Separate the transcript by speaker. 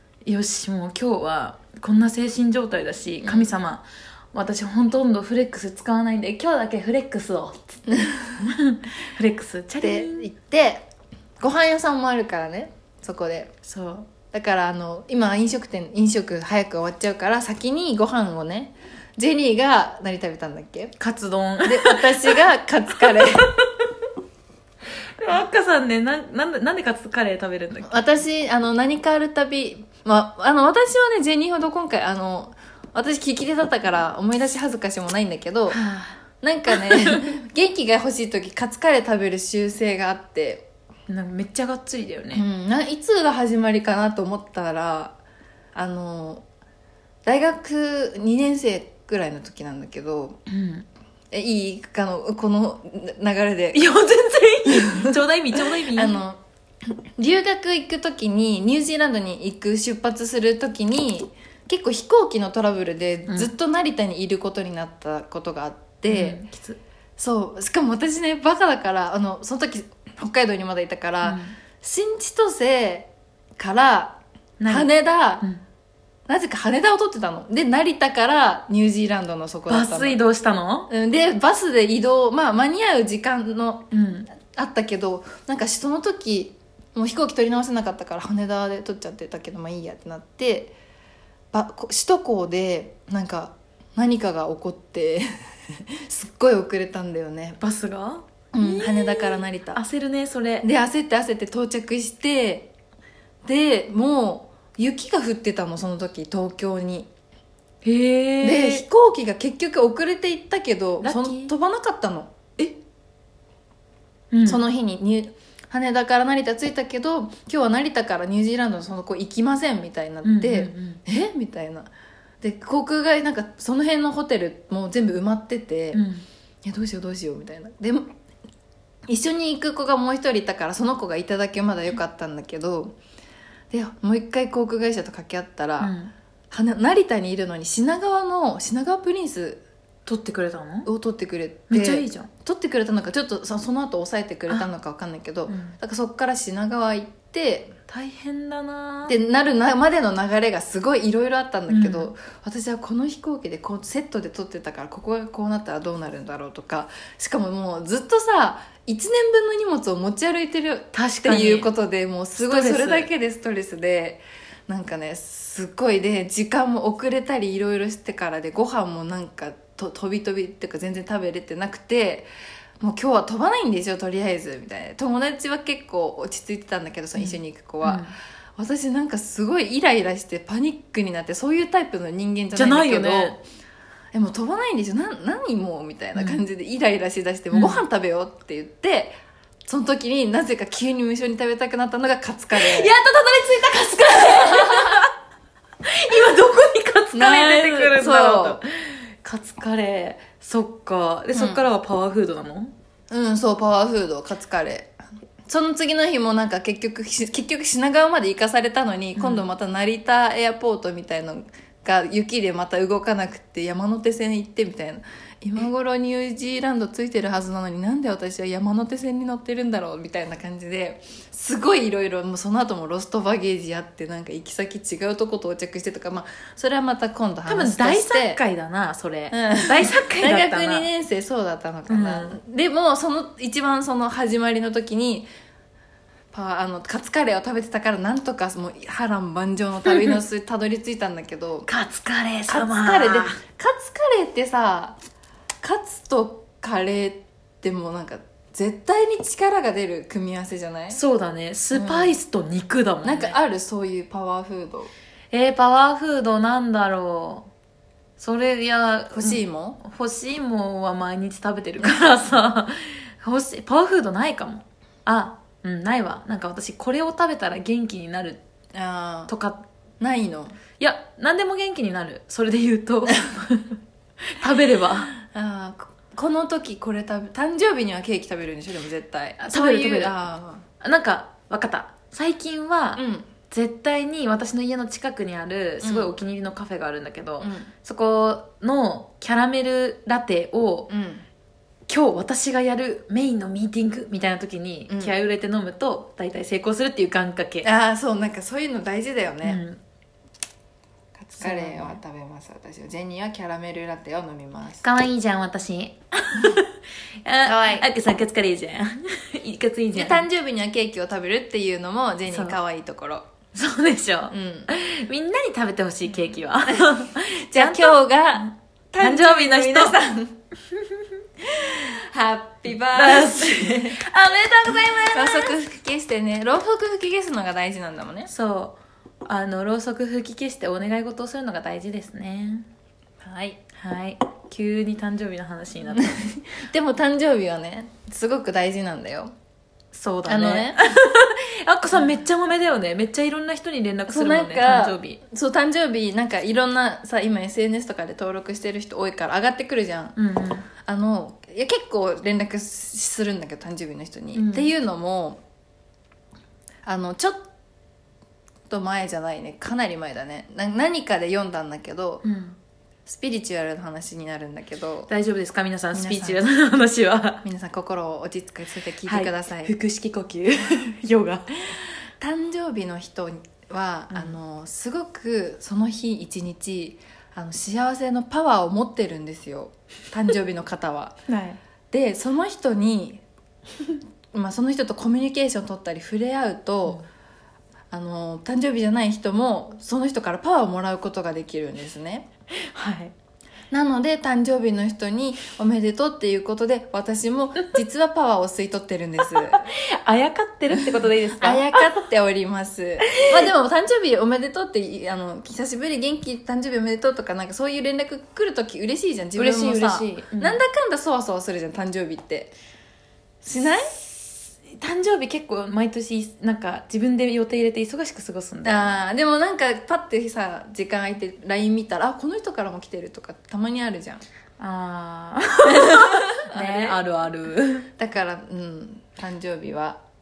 Speaker 1: よしもう今日はこんな精神状態だし神様、私ほとんどフレックス使わないんで今日だけフレックスを つってフレックスチャ
Speaker 2: で
Speaker 1: リーン
Speaker 2: 行ってご飯屋さんもあるからねそこで
Speaker 1: そう
Speaker 2: だからあの今飲食店飲食早く終わっちゃうから先にご飯をねジェニーが何食べたんだっけ
Speaker 1: カツ丼
Speaker 2: で私がカツカレ ー
Speaker 1: でもアッカさんねなんなんでなんでカツカレー食べるんだっけ
Speaker 2: 私あの何かあるたび、まあ、あの私はねジェニーほど今回あの私聞き手だったから思い出し恥ずかしもないんだけどなんか ね元気が欲しい時カツカレー食べる習性があって
Speaker 1: なんかめっちゃがっつりだよ
Speaker 2: う
Speaker 1: ね、
Speaker 2: ん、ないつが始まりかなと思ったらあの大学2年生ぐらいの時なんだけど
Speaker 1: うん
Speaker 2: えいいあのこのな流れで
Speaker 1: いや全然いいちょうだい意味ちょうだい意味
Speaker 2: あの留学行く時にニュージーランドに行く出発する時に結構飛行機のトラブルで
Speaker 1: うん
Speaker 2: ずっと成田にいることになったことがあって、
Speaker 1: うんきつ
Speaker 2: そうしかも私ねバカだからあのその時北海道にまだいたから、新千歳から
Speaker 1: 何
Speaker 2: 羽田、
Speaker 1: うん
Speaker 2: なぜか羽田を取ってたので成田からニュージーランドのそこだ
Speaker 1: バ
Speaker 2: ったの
Speaker 1: ス移動したの
Speaker 2: うんでバスで移動まあ間に合う時間の
Speaker 1: うん
Speaker 2: あったけどなんかその時もう飛行機取り直せなかったから羽田で取っちゃってたけどまあいいやってなってばこ首都高でなんか何かが起こって すっごい遅れたんだよね、
Speaker 1: バスが
Speaker 2: うん、羽田から成田
Speaker 1: 焦るねそれ
Speaker 2: で焦って焦って到着してでもう雪が降ってたのその時東京に
Speaker 1: へ
Speaker 2: で
Speaker 1: え
Speaker 2: 飛行機が結局遅れていったけど
Speaker 1: ラッキ
Speaker 2: そ
Speaker 1: ー
Speaker 2: の飛ばなかったの
Speaker 1: で
Speaker 2: その日に入羽田から成田着いたけど今日は成田からニュージーランドのその子行きませんみたいになって、えみたいなで航空会なんかその辺のホテルもう全部埋まってて、いやどうしようどうしようみたいなでも一緒に行く子がもう一人いたからその子がいただけまだよかったんだけどでもう一回航空会社と掛け合ったら、羽成田にいるのに品川の品川プリンス
Speaker 1: 取ってくれたの
Speaker 2: を取ってくれて
Speaker 1: めっちゃいいじゃん
Speaker 2: 取ってくれたのかちょっとそその後抑えてくれたのか分かんないけど、
Speaker 1: うん
Speaker 2: だからそっから品川行って
Speaker 1: 大変だな
Speaker 2: でなるなまでの流れがすごいいろいろあったんだけど、
Speaker 1: う
Speaker 2: 私はこの飛行機でこうセットで撮ってたからここがこうなったらどうなるんだろうとかしかももうずっとさ1年分の荷物を持ち歩いてる
Speaker 1: 確
Speaker 2: って
Speaker 1: かに
Speaker 2: いうことでもうすごい
Speaker 1: ストレ
Speaker 2: そ
Speaker 1: ス
Speaker 2: れだけでストレスでなんかねすっごいで時間も遅れたりいろいろしてからでご飯もなんかと飛び飛びっていうか全然食べれてなくて。もう今日は飛ばないんですよとりあえずみたいな友達は結構落ち着いてたんだけどその一緒に行く子は、私なんかすごいイライラしてパニックになってそういうタイプの人間じゃないんだけど
Speaker 1: じゃないよね
Speaker 2: えもう飛ばないんでしょな何もうみたいな感じでイライラしだして、もうご飯食べようって言ってその時になぜか急に無償に食べたくなったのがカツカレー
Speaker 1: やっとたどり着いたカツカレー今どこにカツカレー出てくるんだろうとカツカレーそっかで
Speaker 2: うん
Speaker 1: そっからはパワーフードなの
Speaker 2: うんそうパワーフードカツカレーその次の日もなんか結局し結局品川まで行かされたのに、今度また成田エアポートみたいのが雪でまた動かなくて山手線行ってみたいな今頃ニュージーランド着いてるはずなのになんで私は山手線に乗ってるんだろうみたいな感じですごいいろいろもうその後もロストバゲージあってなんか行き先違うとこ到着してとかまあそれはまた今
Speaker 1: 多
Speaker 2: 度
Speaker 1: 分
Speaker 2: 話と
Speaker 1: 大
Speaker 2: して
Speaker 1: 作会だなそれ
Speaker 2: うん
Speaker 1: 大作会だ
Speaker 2: 大
Speaker 1: っ
Speaker 2: 学
Speaker 1: た
Speaker 2: 2
Speaker 1: な
Speaker 2: 年生そうだったのかな、でもその一番その始まりの時にパあのカツカレーを食べてたからなんとかもう波乱万丈の旅の末たどり着いたんだけど
Speaker 1: カツカレー
Speaker 2: カツ
Speaker 1: 様
Speaker 2: カレーでカツカレーってさカツとカレーってもうなんか絶対に力が出る組み合わせじゃない
Speaker 1: そうだねスパイスと肉だもんね
Speaker 2: なんかあるそういうパワーフード
Speaker 1: えー、パワーフードなんだろうそれいや
Speaker 2: 欲しいも
Speaker 1: 欲しいもんは毎日食べてるからさ 欲しいパワーフードないかもあうんないわなんか私これを食べたら元気になる
Speaker 2: ん、あ
Speaker 1: とか
Speaker 2: ーないの
Speaker 1: いや何でも元気になるそれで言うと 食べれば
Speaker 2: ああここの時これ食べ誕生日にはケーキ食べるんでしょでも絶対
Speaker 1: あ
Speaker 2: そういう
Speaker 1: 食べる食べる
Speaker 2: あ
Speaker 1: なんかわかった最近は
Speaker 2: あうん、
Speaker 1: 絶対に私の家の近くにあるすごいお気に入りのカフェがあるんだけど、
Speaker 2: う
Speaker 1: そこのキャラメルラテを
Speaker 2: ん
Speaker 1: 今日私がやるメインのミーティングみたいな時に
Speaker 2: うん
Speaker 1: 気合を入れて飲むと大体成功するっていう願掛け、
Speaker 2: ああそうなんかそういうの大事だよね、
Speaker 1: うん
Speaker 2: カツカレーは食べます私はジェニーはキャラメルラテを飲みます
Speaker 1: かわいいじゃん私 か
Speaker 2: かわいい
Speaker 1: あっけさんカツカレーじゃん いかついじ
Speaker 2: で
Speaker 1: ゃん
Speaker 2: 誕生日にはケーキを食べるっていうのもジェニ
Speaker 1: そう
Speaker 2: ー可愛いところ
Speaker 1: そうでしょ、
Speaker 2: うん
Speaker 1: みんなに食べてほしいケー キは
Speaker 2: じゃあ今日が
Speaker 1: 誕生日の人
Speaker 2: 皆さん ハッピーバース
Speaker 1: あお
Speaker 2: デー
Speaker 1: めでとうございます
Speaker 2: ろうそく吹き消してねろうそく吹き消すのが大事なんだもんね
Speaker 1: そうあのろうそく吹き消してお願い事をするのが大事ですね
Speaker 2: はい
Speaker 1: はい急に誕生日の話になった
Speaker 2: でも誕生日はねすごく大事なんだよ
Speaker 1: そうだ
Speaker 2: あ
Speaker 1: ね
Speaker 2: のね
Speaker 1: あっこさんめっちゃ豆だよねめっちゃいろんな人に連絡す
Speaker 2: そう
Speaker 1: るも
Speaker 2: なんん
Speaker 1: ね
Speaker 2: か
Speaker 1: 誕生日
Speaker 2: そう誕生日なんかいろんなさ今 SNS とかで登録してる人多いから上がってくるじゃん
Speaker 1: うんうん
Speaker 2: あのいや結構連絡するんだけど誕生日の人に、
Speaker 1: うん
Speaker 2: っていうのもあのちょっと前じゃないねかなり前だねな何かで読んだんだけど
Speaker 1: うん、
Speaker 2: スピリチュアルの話になるんだけど
Speaker 1: 大丈夫ですか皆さん
Speaker 2: 皆
Speaker 1: ス
Speaker 2: さん
Speaker 1: ピーチュアルの話は
Speaker 2: 皆さん心を落ち着かせて聞いてください、
Speaker 1: は腹式呼吸 ヨガ
Speaker 2: 誕生日の人は、
Speaker 1: うん
Speaker 2: あのすごくその日一日あの幸せのパワーを持ってるんですよ誕生日の 方は
Speaker 1: はい
Speaker 2: でその人に まあその人とコミュニケーション取ったり触れ合うと、あの誕生日じゃない人もその人からパワーをもらうことができるんですね
Speaker 1: はい
Speaker 2: なので誕生日の人に「おめでとう」っていうことで私も実はパワーを吸い取ってるんです
Speaker 1: あやかってるってことでいいですか
Speaker 2: あやかっております まあでも誕生日おめでとうってあの久しぶり元気誕生日おめでとうとかなんかそういう連絡来るとき嬉しいじゃん自分もさ
Speaker 1: 嬉しい嬉しいうん
Speaker 2: なんだかんだそわそわするじゃん誕生日ってしない
Speaker 1: 誕生日結構毎年なんか自分で予定入れて忙しく過ごすんだ
Speaker 2: あーでもなんかパッてさ時間空いて LINE 見たらあこの人からも来てるとかたまにあるじゃん
Speaker 1: あ あ
Speaker 2: ね
Speaker 1: あるある
Speaker 2: だからうん誕生日は